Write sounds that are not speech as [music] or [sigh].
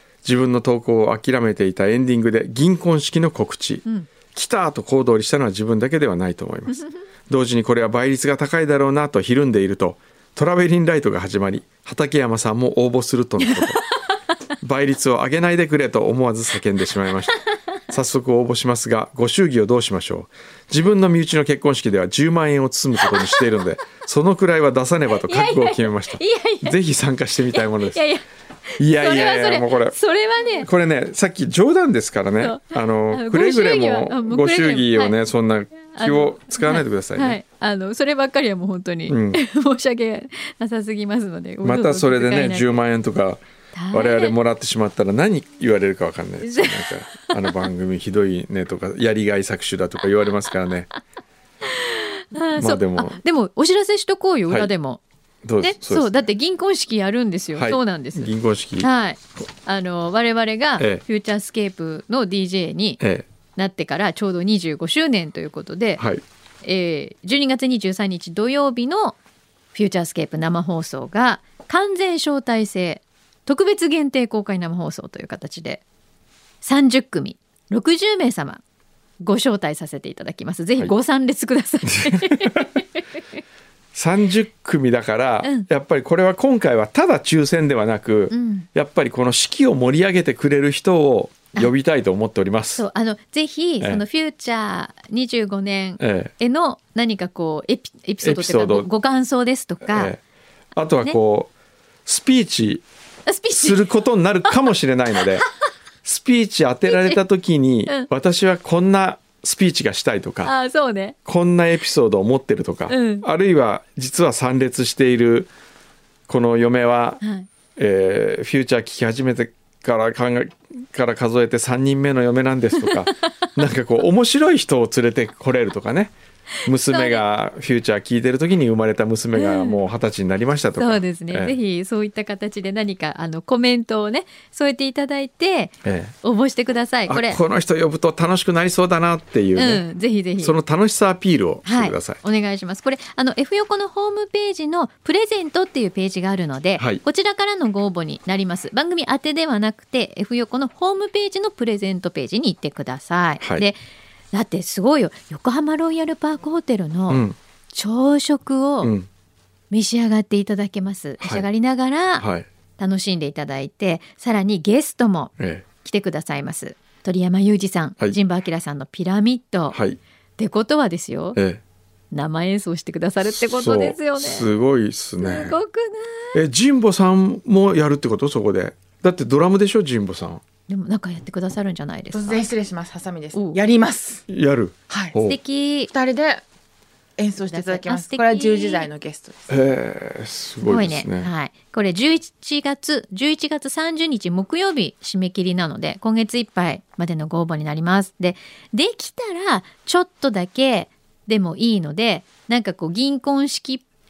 自分の投稿を諦めていたエンディングで銀婚式の告知、ん。来たと小躍りしたのは自分だけではないと思います。[laughs] 同時にこれは倍率が高いだろうなとひるんでいるとトラベリンライトが始まり畠山さんも応募するとのこと。[laughs] 倍率を上げないでくれと思わず叫んでしまいました早速応募しますがご祝儀をどうしましょう？自分の身内の結婚式では10万円を包むことにしているので [laughs] そのくらいは出さねばと覚悟を決めました。ぜひ参加してみたいものです。いやいや。いやいやいやもうこれ。それはね。これねさっき冗談ですからね。あのくれぐれもご祝儀をね、はそんな気を使わないでくださいね、はい、あのそればっかりはもう本当に、うん。[laughs] 申し訳なさすぎますのでまたそれでね10万円とか我々もらってしまったら何言われるかわかんないですよ。[laughs] なんかあの番組ひどいねとかやりがい搾取だとか言われますからね。[laughs] まあでもあでもお知らせしとこうよはい。裏でも、どうでねすそう。だって銀婚式やるんですよ、はい。そうなんです。銀婚式。はい。あの我々がフえ。えューチャースケープの DJ にえなってからちょうど25周年ということでえ、はい。えー12月23日土曜日のフューチャースケープ生放送が完全招待制特別限定公開生放送という形で30組60名様ご招待させていただきます。ぜひはい。ご参列ください、[laughs] 30組だから、うん。やっぱりこれは今回はただ抽選ではなく、うん。やっぱりこの式を盛り上げてくれる人を [laughs] 呼びたいと思っております。そうあのぜひええ。そのフューチャー25年えへの何かこうエピエピソードというかごご感想ですとえか、ええ。あとはこう、スピーチあスピーチ。することになるかもしれないので [laughs] スピーチ当てられた時に、うん。私はこんなスピーチがしたいとかあそうね。こんなエピソードを持ってるとか、うん。あるいは実は参列しているこの嫁は、はい。えーフューチャー聞き始めてから考えから数えて3人目の嫁なんですとかなんかこう面白い人を連れてこれるとかね。娘がフューチャー聞いてる時に生まれた娘がもう二十歳になりましたとか、そうですね、ええ。ぜひそういった形で何かあのコメントをね添えていただいてええ。応募してください。あこれ。この人呼ぶと楽しくなりそうだなっていう。ね、うん。ぜひぜひ。その楽しさアピールをしてください。はい、お願いします。これあの F 横のホームページのプレゼントっていうページがあるので、はい。こちらからのご応募になります。番組宛てではなくて F 横のホームページのプレゼントページに行ってください、はい。でだってすごいよ。横浜ロイヤルパークホテルうのん。朝食をうん。召し上がっていただけます、召し上がりながらはい。楽しんでいただいてさらにゲストもえ来てくださいます。鳥山裕二さん、はい。神保明さんのピラミッド、えはい。ってことはですよ。ええ。生演奏してくださるってことですよね。すごいですね。すごくえ神保さんもやるってこと？そこで。だってドラムでしょ？神保さん。ないでもなんかやってくださるんじゃないです突か然失礼します。ハサミです。やります。やるはい。お素敵二人で演奏していただきます。これは10時台のゲストです。へえすすごいねねはいこれ11月11月30日木曜日締め切りなので今月いっぱいまでのご応募になりますでできたらちょっとだけでもいいのでなんかこう銀婚式